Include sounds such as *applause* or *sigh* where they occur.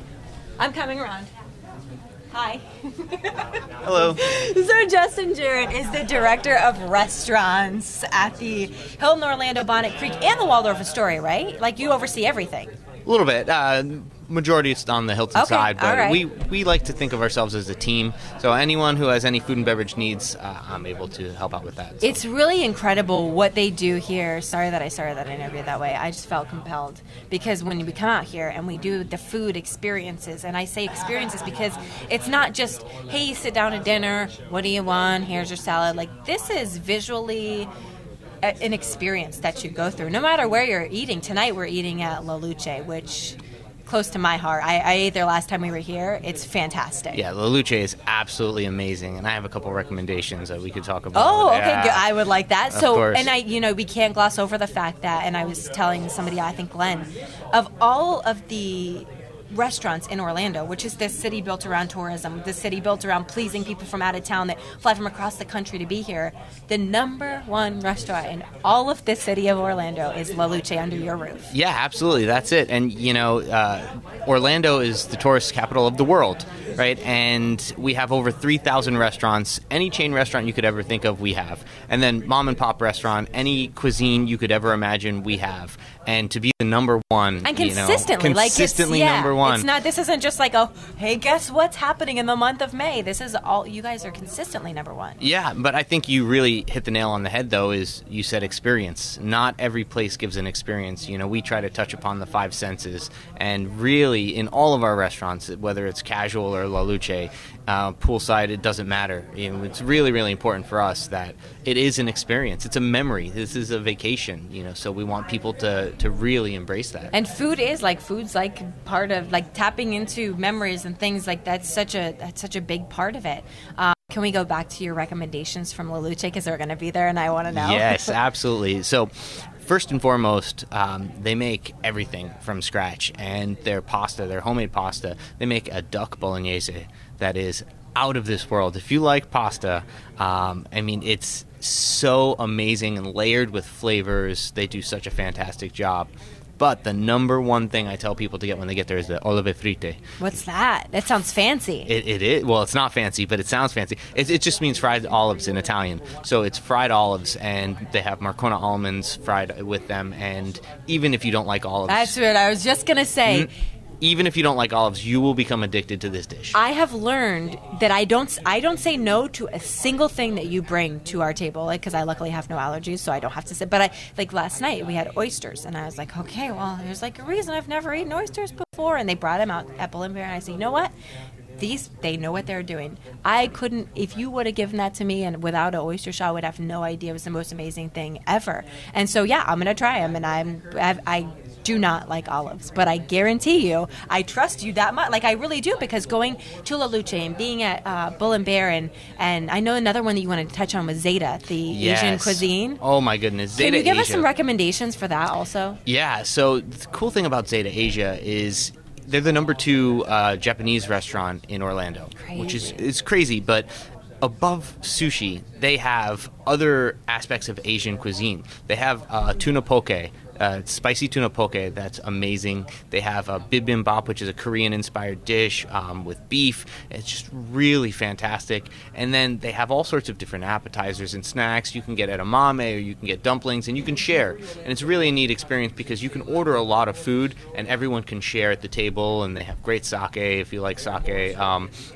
I'm coming around. Hi. *laughs* Hello. So Justin Jaret is the director of restaurants at the Hilton Orlando Bonnet Creek and the Waldorf Astoria, right? Like you oversee everything. A little bit. Uh, majority is on the Hilton Okay, side, but right. we, we like to think of ourselves as a team. So anyone who has any food and beverage needs, uh, I'm able to help out with that. So- It's really incredible what they do here. Sorry that I started that interview that way. I just felt compelled because when we come out here and we do the food experiences, and I say experiences because it's not just, hey, sit down to dinner, what do you want? Here's your salad. Like, this is visually an experience that you go through, no matter where you're eating. Tonight we're eating at La Luce, which close to my heart. I, I ate there last time we were here. It's fantastic. yeah, La Luce is absolutely amazing, and I have a couple recommendations that we could talk about. Oh, okay, Yeah. good. I would like that. Of so, course. and I, you know, we can't gloss over the fact that, and I was telling somebody, I think Glenn, of all of the restaurants in Orlando, which is this city built around tourism, the city built around pleasing people from out of town that fly from across the country to be here, the number one restaurant in all of the city of Orlando is La Luce under your roof. Yeah, absolutely. That's it. And you know, uh, Orlando is the tourist capital of the world, right? And we have over three thousand restaurants. Any chain restaurant you could ever think of, we have. And then mom and pop restaurant, any cuisine you could ever imagine, we have. And to be the number one, And you know, consistently, like consistently yeah, number one. It's not. This isn't just like a hey, guess what's happening in the month of May. This is all. You guys are consistently number one. Yeah, but I think you really hit the nail on the head, though, is you said experience. Not every place gives an experience. You know, we try to touch upon the five senses, and really, in all of our restaurants, whether it's casual or La Luce, uh, poolside, it doesn't matter. You know, it's really, really important for us that it is an experience. It's a memory. This is a vacation, you know, so we want people to, to really embrace that. And food is like food's like part of like tapping into memories and things like that's such a that's such a big part of it. Um, can we go back to your recommendations from La because they're going to be there and I want to know. Yes, *laughs* absolutely. So, first and foremost, um, they make everything from scratch, and their pasta, their homemade pasta, they make a duck bolognese that is out of this world. If you like pasta, um, I mean, it's so amazing and layered with flavors. They do such a fantastic job. But the number one thing I tell people to get when they get there is the olive fritte. What's that? That sounds fancy. It, it is well. It's not fancy, but it sounds fancy. It, it just means fried olives in Italian. So it's fried olives, and they have Marcona almonds fried with them. And even if you don't like olives, that's what I was just going to say. Mm. Even if you don't like olives, you will become addicted to this dish. I have learned that I don't I don't say no to a single thing that you bring to our table, like because I luckily have no allergies, so I don't have to sit. But I like last night we had oysters, and I was like, okay, well, there's like a reason I've never eaten oysters before, and they brought them out at Bear, and I said, you know what? These they know what they're doing. I couldn't if you would have given that to me and without an oyster shell, I would have no idea it was the most amazing thing ever. And so yeah, I'm gonna try them, and I'm I've, I do not like olives, but I guarantee you, I trust you that much. Like I really do, because going to La Luce and being at uh, Bull and Bear, and and I know another one that you wanted to touch on was Zeta, the Asian cuisine. Oh my goodness! Can you give us some recommendations for that also? Yeah. So the cool thing about Zeta Asia is they're the number two uh, Japanese restaurant in Orlando, which is Crazy. it's crazy, but. Above sushi, they have other aspects of Asian cuisine. They have uh, tuna poke, uh, spicy tuna poke that's amazing. They have a bibimbap, which is a Korean-inspired dish um, with beef. It's just really fantastic. And then they have all sorts of different appetizers and snacks. You can get edamame or you can get dumplings, and you can share. And it's really a neat experience because you can order a lot of food, and everyone can share at the table. And they have great sake if you like sake. Um,